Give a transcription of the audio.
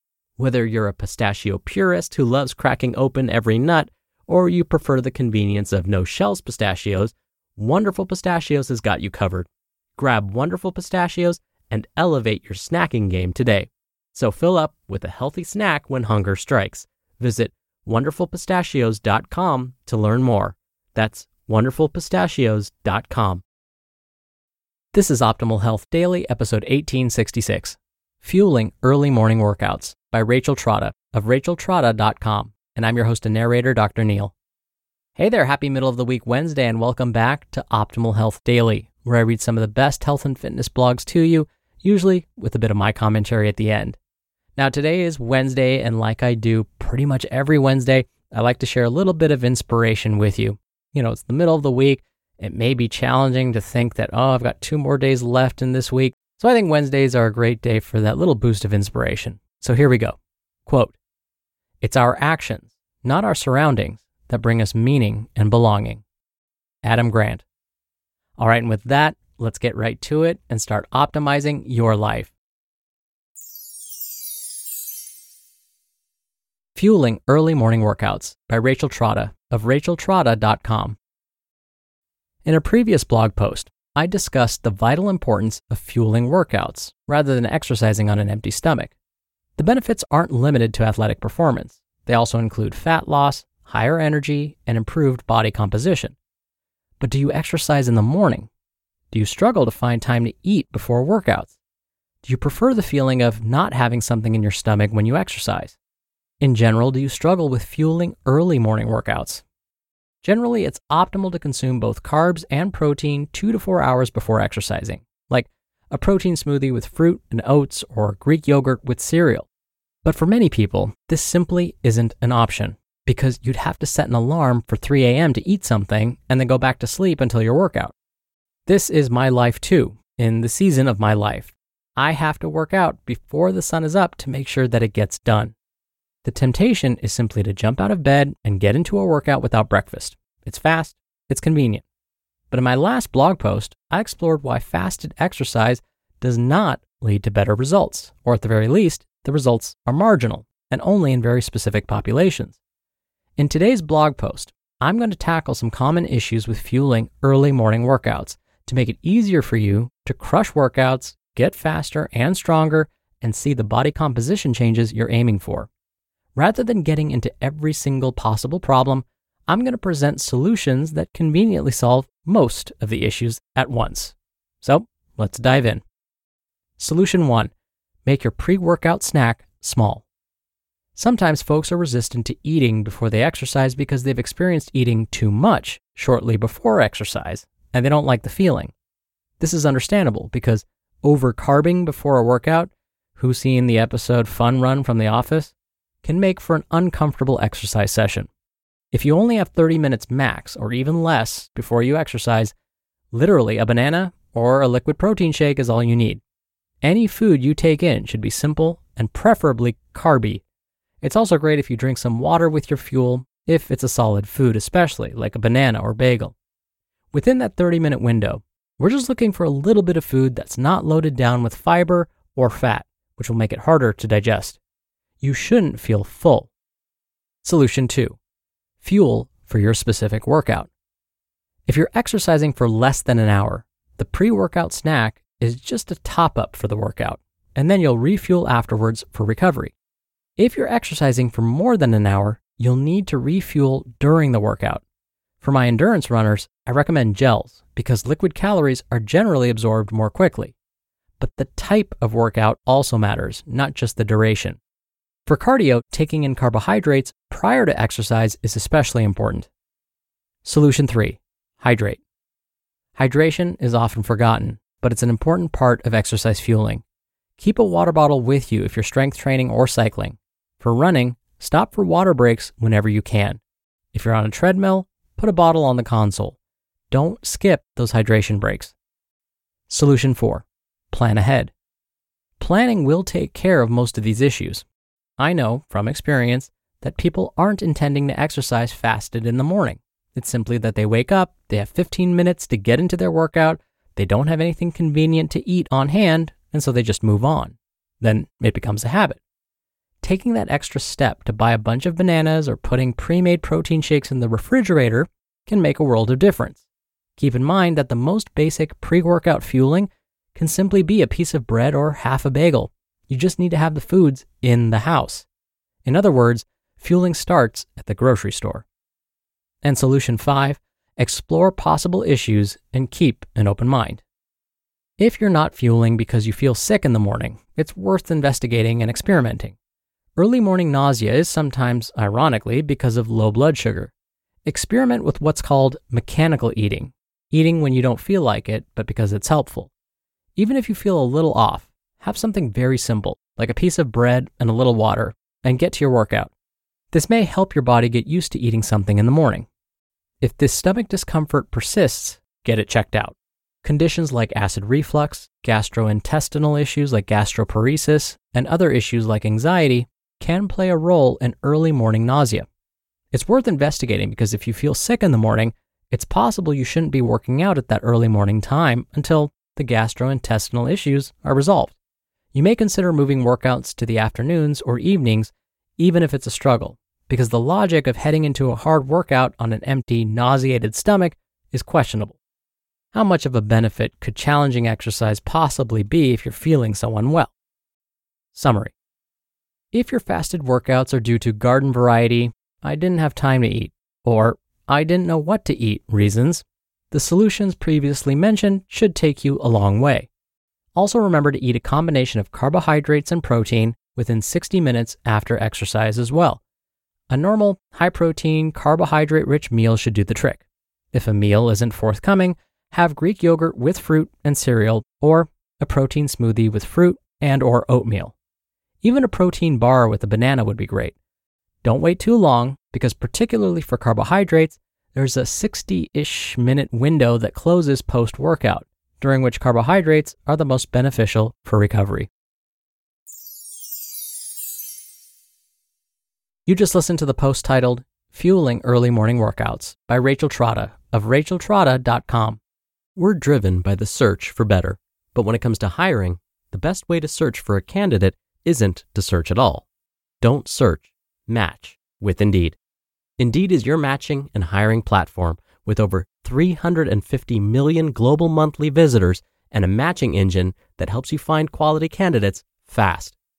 Whether you're a pistachio purist who loves cracking open every nut, or you prefer the convenience of no shells pistachios, Wonderful Pistachios has got you covered. Grab Wonderful Pistachios and elevate your snacking game today. So fill up with a healthy snack when hunger strikes. Visit wonderfulpistachios.com to learn more. That's wonderfulpistachios.com. This is Optimal Health Daily, episode 1866 Fueling Early Morning Workouts by Rachel Trotta of racheltrotta.com. And I'm your host and narrator, Dr. Neal. Hey there, happy middle of the week Wednesday, and welcome back to Optimal Health Daily, where I read some of the best health and fitness blogs to you, usually with a bit of my commentary at the end. Now, today is Wednesday, and like I do pretty much every Wednesday, I like to share a little bit of inspiration with you. You know, it's the middle of the week. It may be challenging to think that, oh, I've got two more days left in this week. So I think Wednesdays are a great day for that little boost of inspiration. So here we go. Quote It's our actions, not our surroundings, that bring us meaning and belonging. Adam Grant. All right, and with that, let's get right to it and start optimizing your life. Fueling Early Morning Workouts by Rachel Trotta of racheltrotta.com. In a previous blog post, I discussed the vital importance of fueling workouts rather than exercising on an empty stomach. The benefits aren't limited to athletic performance. They also include fat loss, higher energy, and improved body composition. But do you exercise in the morning? Do you struggle to find time to eat before workouts? Do you prefer the feeling of not having something in your stomach when you exercise? In general, do you struggle with fueling early morning workouts? Generally, it's optimal to consume both carbs and protein two to four hours before exercising, like a protein smoothie with fruit and oats or Greek yogurt with cereal. But for many people, this simply isn't an option because you'd have to set an alarm for 3 a.m. to eat something and then go back to sleep until your workout. This is my life too, in the season of my life. I have to work out before the sun is up to make sure that it gets done. The temptation is simply to jump out of bed and get into a workout without breakfast. It's fast, it's convenient. But in my last blog post, I explored why fasted exercise does not lead to better results, or at the very least, the results are marginal and only in very specific populations. In today's blog post, I'm going to tackle some common issues with fueling early morning workouts to make it easier for you to crush workouts, get faster and stronger, and see the body composition changes you're aiming for. Rather than getting into every single possible problem, I'm going to present solutions that conveniently solve most of the issues at once. So let's dive in. Solution one make your pre workout snack small. Sometimes folks are resistant to eating before they exercise because they've experienced eating too much shortly before exercise and they don't like the feeling. This is understandable because overcarbing before a workout, who's seen the episode Fun Run from The Office, can make for an uncomfortable exercise session. If you only have 30 minutes max or even less before you exercise, literally a banana or a liquid protein shake is all you need. Any food you take in should be simple and preferably carby it's also great if you drink some water with your fuel, if it's a solid food, especially like a banana or bagel. Within that 30 minute window, we're just looking for a little bit of food that's not loaded down with fiber or fat, which will make it harder to digest. You shouldn't feel full. Solution 2 Fuel for your specific workout. If you're exercising for less than an hour, the pre workout snack is just a top up for the workout, and then you'll refuel afterwards for recovery. If you're exercising for more than an hour, you'll need to refuel during the workout. For my endurance runners, I recommend gels because liquid calories are generally absorbed more quickly. But the type of workout also matters, not just the duration. For cardio, taking in carbohydrates prior to exercise is especially important. Solution 3 Hydrate. Hydration is often forgotten, but it's an important part of exercise fueling. Keep a water bottle with you if you're strength training or cycling. For running, stop for water breaks whenever you can. If you're on a treadmill, put a bottle on the console. Don't skip those hydration breaks. Solution 4 Plan ahead. Planning will take care of most of these issues. I know from experience that people aren't intending to exercise fasted in the morning. It's simply that they wake up, they have 15 minutes to get into their workout, they don't have anything convenient to eat on hand, and so they just move on. Then it becomes a habit. Taking that extra step to buy a bunch of bananas or putting pre made protein shakes in the refrigerator can make a world of difference. Keep in mind that the most basic pre workout fueling can simply be a piece of bread or half a bagel. You just need to have the foods in the house. In other words, fueling starts at the grocery store. And solution five, explore possible issues and keep an open mind. If you're not fueling because you feel sick in the morning, it's worth investigating and experimenting. Early morning nausea is sometimes, ironically, because of low blood sugar. Experiment with what's called mechanical eating, eating when you don't feel like it, but because it's helpful. Even if you feel a little off, have something very simple, like a piece of bread and a little water, and get to your workout. This may help your body get used to eating something in the morning. If this stomach discomfort persists, get it checked out. Conditions like acid reflux, gastrointestinal issues like gastroparesis, and other issues like anxiety can play a role in early morning nausea. It's worth investigating because if you feel sick in the morning, it's possible you shouldn't be working out at that early morning time until the gastrointestinal issues are resolved. You may consider moving workouts to the afternoons or evenings even if it's a struggle, because the logic of heading into a hard workout on an empty, nauseated stomach is questionable. How much of a benefit could challenging exercise possibly be if you're feeling so unwell? Summary If your fasted workouts are due to garden variety, I didn't have time to eat, or I didn't know what to eat reasons, the solutions previously mentioned should take you a long way. Also, remember to eat a combination of carbohydrates and protein within 60 minutes after exercise as well. A normal, high protein, carbohydrate rich meal should do the trick. If a meal isn't forthcoming, have Greek yogurt with fruit and cereal or a protein smoothie with fruit and or oatmeal. Even a protein bar with a banana would be great. Don't wait too long because particularly for carbohydrates, there's a 60-ish minute window that closes post-workout, during which carbohydrates are the most beneficial for recovery. You just listened to the post titled Fueling Early Morning Workouts by Rachel Trotta of racheltrotta.com. We're driven by the search for better, but when it comes to hiring, the best way to search for a candidate isn't to search at all. Don't search, match with Indeed. Indeed is your matching and hiring platform with over 350 million global monthly visitors and a matching engine that helps you find quality candidates fast.